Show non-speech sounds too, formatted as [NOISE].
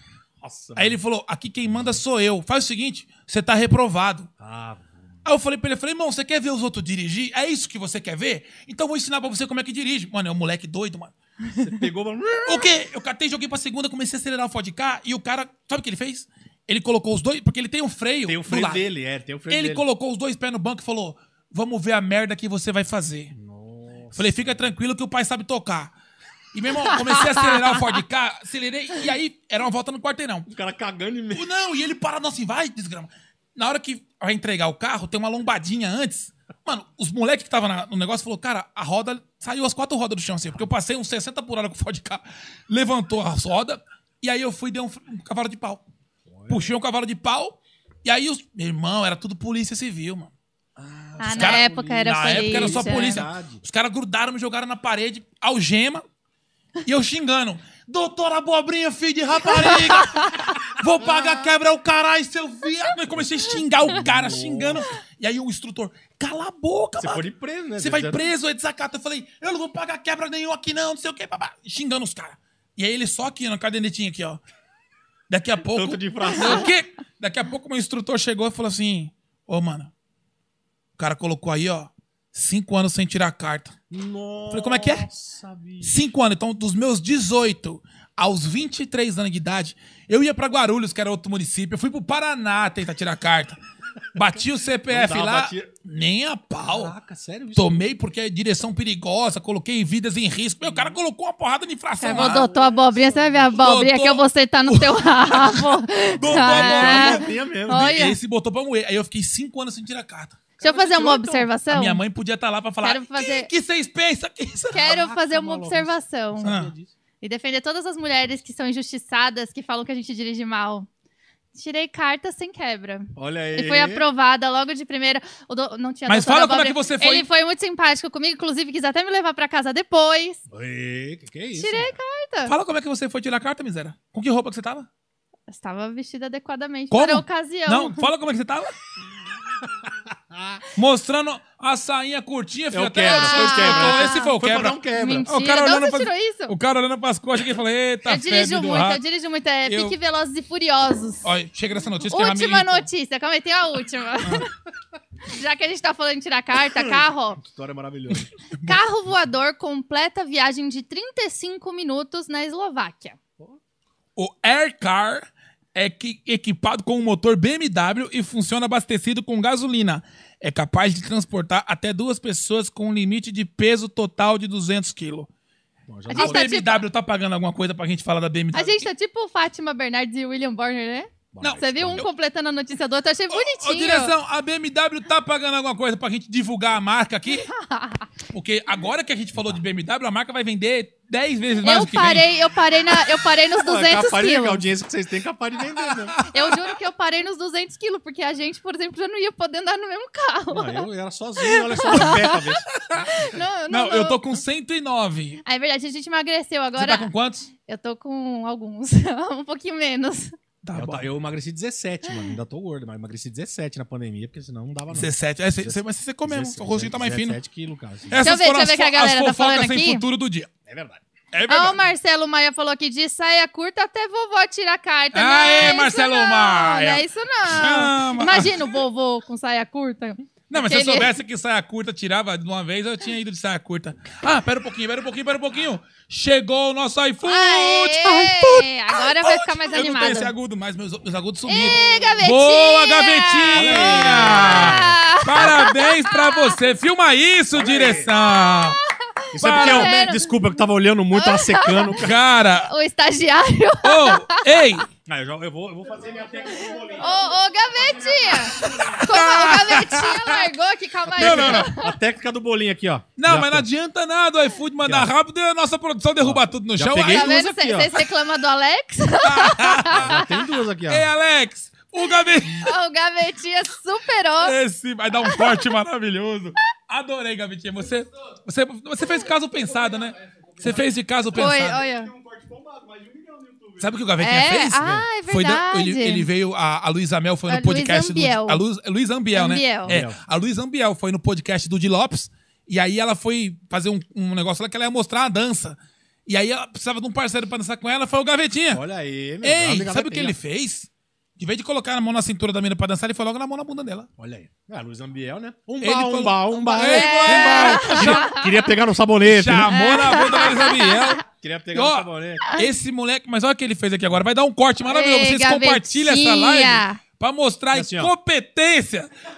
Nossa. Aí ele falou, aqui quem manda sou eu. Faz o seguinte, você tá reprovado. Ah, Aí eu falei pra ele, eu falei, irmão, você quer ver os outros dirigir? É isso que você quer ver? Então eu vou ensinar pra você como é que dirige. Mano, é um moleque doido, mano. você pegou. [LAUGHS] mano. O quê? Eu catei, joguei pra segunda, comecei a acelerar o Ford K e o cara, sabe o que ele fez? Ele colocou os dois, porque ele tem um freio. Tem o do freio lado. dele, é. Tem o freio Ele dele. colocou os dois pés no banco e falou: Vamos ver a merda que você vai fazer. Falei: Fica tranquilo que o pai sabe tocar. E meu irmão, comecei a acelerar o Ford K, acelerei, e aí era uma volta no quarteirão. O cara cagando e mesmo. O Não, e ele parado assim, vai, desgrama. Na hora que vai entregar o carro, tem uma lombadinha antes. Mano, os moleques que estavam no negócio falou, cara, a roda saiu as quatro rodas do chão assim, porque eu passei uns 60 por hora com o Ford K, levantou as rodas, e aí eu fui e dei um, fr- um cavalo de pau. Puxei um cavalo de pau, e aí os. Meu irmão, era tudo polícia civil, mano. Ah, na cara- época era na polícia. época era só polícia. Verdade. Os caras grudaram, me jogaram na parede, algema, e eu xingando. Doutora Abobrinha, filho de rapariga! Vou pagar quebra o caralho, seu viado! Eu comecei a xingar o cara, xingando. E aí o instrutor, cala a boca, Você mano. pode ir preso, né? Você vai Já- preso, é desacato. Eu falei, eu não vou pagar quebra nenhum aqui, não, não sei o quê, babá. Xingando os caras. E aí ele só aqui, na cadernetinha aqui, ó. Daqui a pouco. Tanto de infração. o quê? Daqui a pouco meu instrutor chegou e falou assim: Ô, mano, o cara colocou aí, ó, cinco anos sem tirar a carta. Nossa. Falei, como é que é? bicho. Cinco anos. Então, dos meus 18 aos 23 anos de idade, eu ia pra Guarulhos, que era outro município. Eu fui pro Paraná tentar tirar carta. Bati o CPF Não dá, lá. batia. Nem a pau. Caraca, sério isso? Tomei porque é direção perigosa, coloquei vidas em risco. Meu, o cara colocou uma porrada de infração Ô, lá. doutor Abobrinha, você vai ver a abobrinha Doutor- que eu vou sentar no [LAUGHS] teu rabo. [LAUGHS] Doutor Ah, Abobrinha. Tinha mesmo. E Olha, esse botou pra moer. Aí eu fiquei cinco anos sem tirar carta. deixa eu fazer uma um A observação. minha mãe podia estar lá pra falar, Quero fazer- que, que vocês pensam? Que isso? [LAUGHS] Quero fazer uma Ah, maluco. observação. Ah, E defender todas as mulheres que são injustiçadas, que falam que a gente dirige mal. Tirei carta sem quebra. Olha aí. E foi aprovada logo de primeira. O do- Não tinha Mas doutor fala como é Abobrinha. que você foi. Ele foi muito simpático comigo, inclusive quis até me levar pra casa depois. Ei, que, que é isso? Tirei Fala como é que você foi tirar a carta, miséria. Com que roupa que você tava? Eu Estava vestida adequadamente Como? para a ocasião. Não, fala como é que você [LAUGHS] tava. Mostrando a sainha curtinha, filho. É o até- quebra, foi o quebra. Então, Esse foi o Foi pra quebra. dar um quebra. Mentira. O cara de olhando onde pra- você tirou isso? O cara olhando pras costas aqui e falou, eita, eu dirijo tá febre do muito, rato. eu dirijo muito. É Eu- Pique Velozes e Furiosos. Olha, chega nessa notícia que é última Ramirito. notícia. Calma aí, tem a última. Ah. [LAUGHS] Já que a gente tá falando de tirar carta, carro. História é maravilhosa. Carro voador completa viagem de 35 minutos na Eslováquia. O Aircar é que- equipado com um motor BMW e funciona abastecido com gasolina. É capaz de transportar até duas pessoas com um limite de peso total de 200 quilos. Bom, já A A, deu- gente tá BMW tá pagando alguma coisa pra gente falar da BMW? A gente tá tipo Fátima Bernardes e William Borner, né? Não. Você viu um completando a notícia do outro? Eu achei Ô, bonitinho. ô, direção, a BMW tá pagando alguma coisa pra gente divulgar a [LAUGHS] marca aqui? Porque agora que a gente falou de BMW, a marca vai vender 10 vezes mais eu do que vende. parei, eu parei na, eu parei [LAUGHS] nos Não, é 200 capaz de- A quilos. audiência que vocês têm é capaz de vender, né? [LAUGHS] Eu juro que eu parei nos 200 quilos, porque a gente, por exemplo, já não ia poder andar no mesmo carro. Não, eu era sozinho, olha só o pé, talvez. Não, Não, não, eu tô com 109. É verdade, a gente emagreceu Você agora. tá com quantos? Eu tô com alguns, [LAUGHS] um pouquinho menos. Tá eu, bom. ta- eu emagreci 17, mano. Ainda tô gordo, mas emagreci 17 na pandemia, porque senão não dava não. 17. É, cê, cê, mas você comeu, seu rostinho tá mais fino. 17 quilos, cara. assim. Essas ver, deixa foram eu as, ver o que a fo- as galera tá fofocas falando sem aqui. futuro do dia. É verdade. É Ah, o verdade. Marcelo Maia falou aqui de saia curta até vovó tirar carta. Não Aê, é isso Marcelo não, Maia. Não é isso não. Chama. Imagina o vovô com saia curta. não, mas se aquele- eu soubesse que saia curta tirava de uma vez, eu tinha ido de saia curta. Ah, pera um pouquinho, pera um pouquinho, pera um pouquinho. Chegou o nosso iFood! Aê, agora vai ficar mais eu não tenho esse animado. agudo mais, meus, meus agudos sumiram. Ê, gavetinha! Boa, gavetinha! Ah! Parabéns pra você. Filma isso, direção. Isso é porque Parabéns. eu, desculpa, eu tava olhando muito, tava secando. Cara, O estagiário. [LAUGHS] oh, ei, Ah, eu, já- eu vou, eu vou fazer minha técnica. Ô, ô, gavetinha! Como a gavetinha largou aqui, calma aí. Ah! não, não, não. A técnica do bolinho aqui, ó. Não, Já mas não pe- adianta nada o iFood mandar rápido e a nossa produção derrubar tudo no já chão. peguei Aí- Tá duas vendo? aqui, ó. Vocês reclamam do Alex? Já tem duas aqui, ó. Ei, Alex, o Gabi... Ó, o gavetinha superou. Esse vai dar um corte maravilhoso. Adorei, Gabitinha. Você, você, você fez caso pensado, né? Você fez de caso Foi, pensado. olha. Sabe o que o Gavetinha É? fez? Ah, é Foi da- verdade. ele, ele veio, a, a Luísa Mel foi A no podcast Luísa Ambiel. do. A Luiz, Luísa Ambiel, Ambiel. né? É, a Luísa Ambiel foi no podcast do Di Lopes. E aí ela foi fazer um, um negócio lá que ela ia mostrar a dança. E aí ela precisava de um parceiro pra dançar com ela, foi o Gavetinha. Olha aí, meu. é Ei, amiga, sabe o vai que ele ter, fez? De vez de colocar a mão na cintura da mina pra dançar, ele foi logo na mão na bunda dela. ó. Olha aí. Ah, Luiz Ambiel, né? Ele Umba, falou- umba, umba. é Ei, umba. Queria- Queria pegar no sabonete. né? Chamou na bunda da Luísa [LAUGHS] Ambiel. Queria pegar Ó. no sabonete. Esse moleque, mas olha o que ele fez aqui agora. Vai dar um corte maravilhoso. Ei, Vocês gavetinha. compartilham essa live pra mostrar a Assim, ó. incompetência.